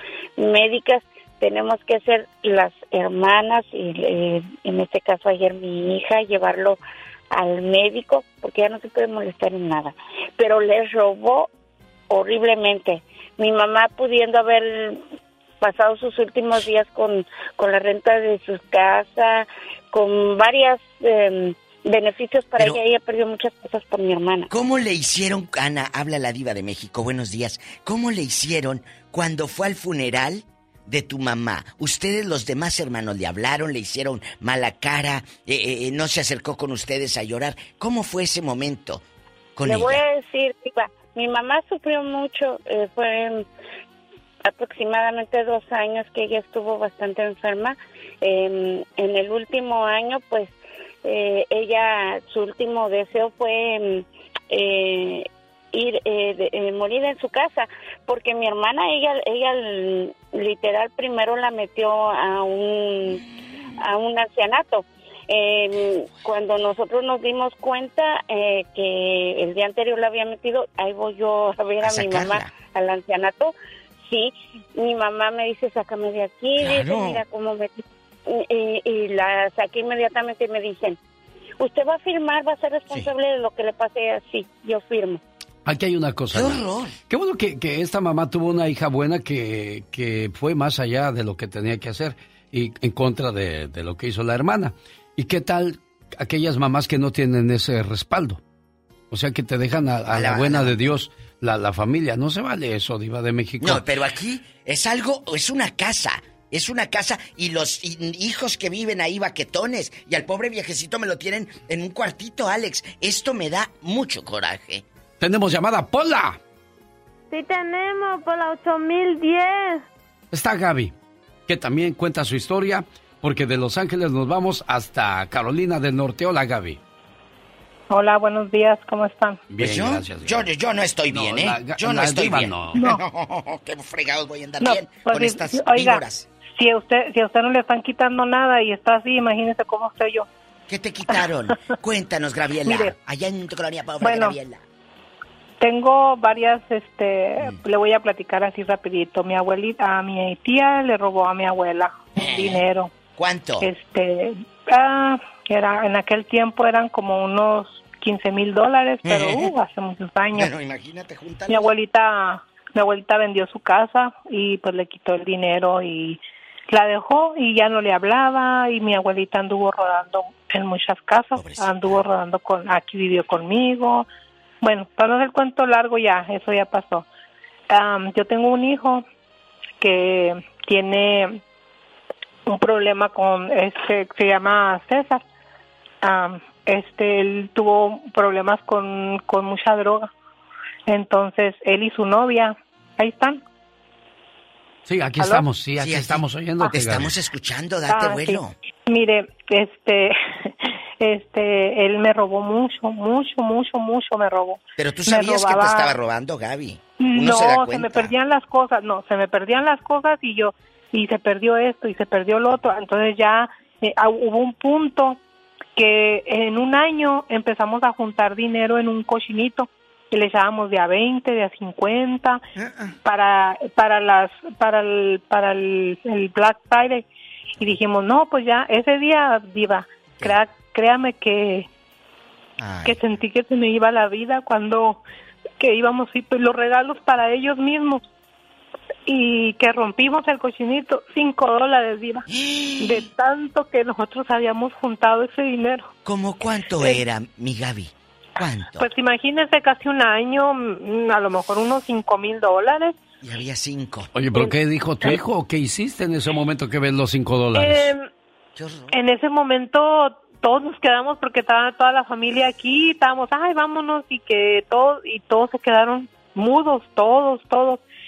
médicas. Tenemos que ser las hermanas, y eh, en este caso ayer mi hija, llevarlo al médico, porque ya no se puede molestar en nada. Pero le robó horriblemente. Mi mamá pudiendo haber pasado sus últimos días con, con la renta de su casa, con varios beneficios para ella. Ella perdió muchas cosas por mi hermana. ¿Cómo le hicieron, Ana, habla la diva de México, buenos días, ¿cómo le hicieron cuando fue al funeral de tu mamá? ¿Ustedes los demás hermanos le hablaron, le hicieron mala cara, eh, eh, no se acercó con ustedes a llorar? ¿Cómo fue ese momento con Le ella? voy a decir, diva, mi mamá sufrió mucho, eh, fue aproximadamente dos años que ella estuvo bastante enferma. Eh, en el último año, pues, eh, ella, su último deseo fue mm, eh, ir, eh, de- eh, morir en su casa, porque mi hermana, ella, ella literal primero la metió a un, a un ancianato. Eh, cuando nosotros nos dimos cuenta eh, que el día anterior la había metido, ahí voy yo a ver a, mi mamá al ancianato. Sí, mi mamá me dice, sácame de aquí, dice, mira cómo me... Y, y la saqué inmediatamente y me dicen, usted va a firmar, va a ser responsable de lo que le pase así. Yo firmo. Aquí hay una cosa. Ana. Qué bueno que, que esta mamá tuvo una hija buena que, que fue más allá de lo que tenía que hacer y en contra de, de lo que hizo la hermana. ¿Y qué tal aquellas mamás que no tienen ese respaldo? O sea, que te dejan a, a la la- buena de Dios la, la familia. No se vale eso, Diva de México. No, pero aquí es algo, es una casa. Es una casa y los hi- hijos que viven ahí baquetones y al pobre viejecito me lo tienen en un cuartito, Alex. Esto me da mucho coraje. Tenemos llamada, Pola. Sí tenemos por la 8010. Está Gaby, que también cuenta su historia, porque de Los Ángeles nos vamos hasta Carolina del Norte. Hola, Gaby. Hola, buenos días, ¿cómo están? Bien, pues yo, gracias. Yo, yo, no estoy bien, ¿eh? yo no estoy bien. No. qué fregados voy a andar bien pues con estas oiga, Si a, usted, si a usted no le están quitando nada y está así, imagínese cómo estoy yo. ¿Qué te quitaron? Cuéntanos, Graviela. Allá en tu colonia, pobre bueno, Graviela. Tengo varias, este, mm. le voy a platicar así rapidito. Mi abuelita, a mi tía le robó a mi abuela eh. dinero. ¿Cuánto? Este, ah, era, en aquel tiempo eran como unos 15 mil dólares, pero uh, hace muchos años. Bueno, imagínate, Mi abuelita, mi abuelita vendió su casa y pues le quitó el dinero y la dejó y ya no le hablaba y mi abuelita anduvo rodando en muchas casas, anduvo rodando con, aquí vivió conmigo. Bueno, para no hacer el cuento largo ya, eso ya pasó. yo tengo un hijo que tiene un problema con este se llama César. este él tuvo problemas con, con mucha droga. Entonces él y su novia ahí están. Sí, aquí estamos, sí, aquí estamos oyendo. Te estamos escuchando, date ah, vuelo. Mire, este, este, él me robó mucho, mucho, mucho, mucho me robó. Pero tú sabías que te estaba robando, Gaby. no, se, me perdían las cosas, no, se me perdían las cosas y yo, y se perdió esto y se perdió lo otro. Entonces ya eh, ah, hubo un punto que en un año empezamos a juntar dinero en un cochinito que le echábamos de a 20, de a 50 para para las para el para el, Black Friday. Y dijimos, "No, pues ya ese día diva, créame que que sentí que se me iba la vida cuando que íbamos y pues los regalos para ellos mismos. Y que rompimos el cochinito, cinco dólares, Diva, de tanto que nosotros habíamos juntado ese dinero. ¿Cómo cuánto era, mi Gaby? ¿Cuánto? Pues imagínese casi un año, mm, a lo mejor unos cinco mil dólares. Y había cinco. Oye, ¿pero qué dijo tu hijo o qué hiciste en ese momento que ves los cinco dólares? Em, en ese momento todos nos quedamos porque estaba toda la familia aquí, estábamos, ay, vámonos, y que todos, y todos se quedaron mudos, todos, todos.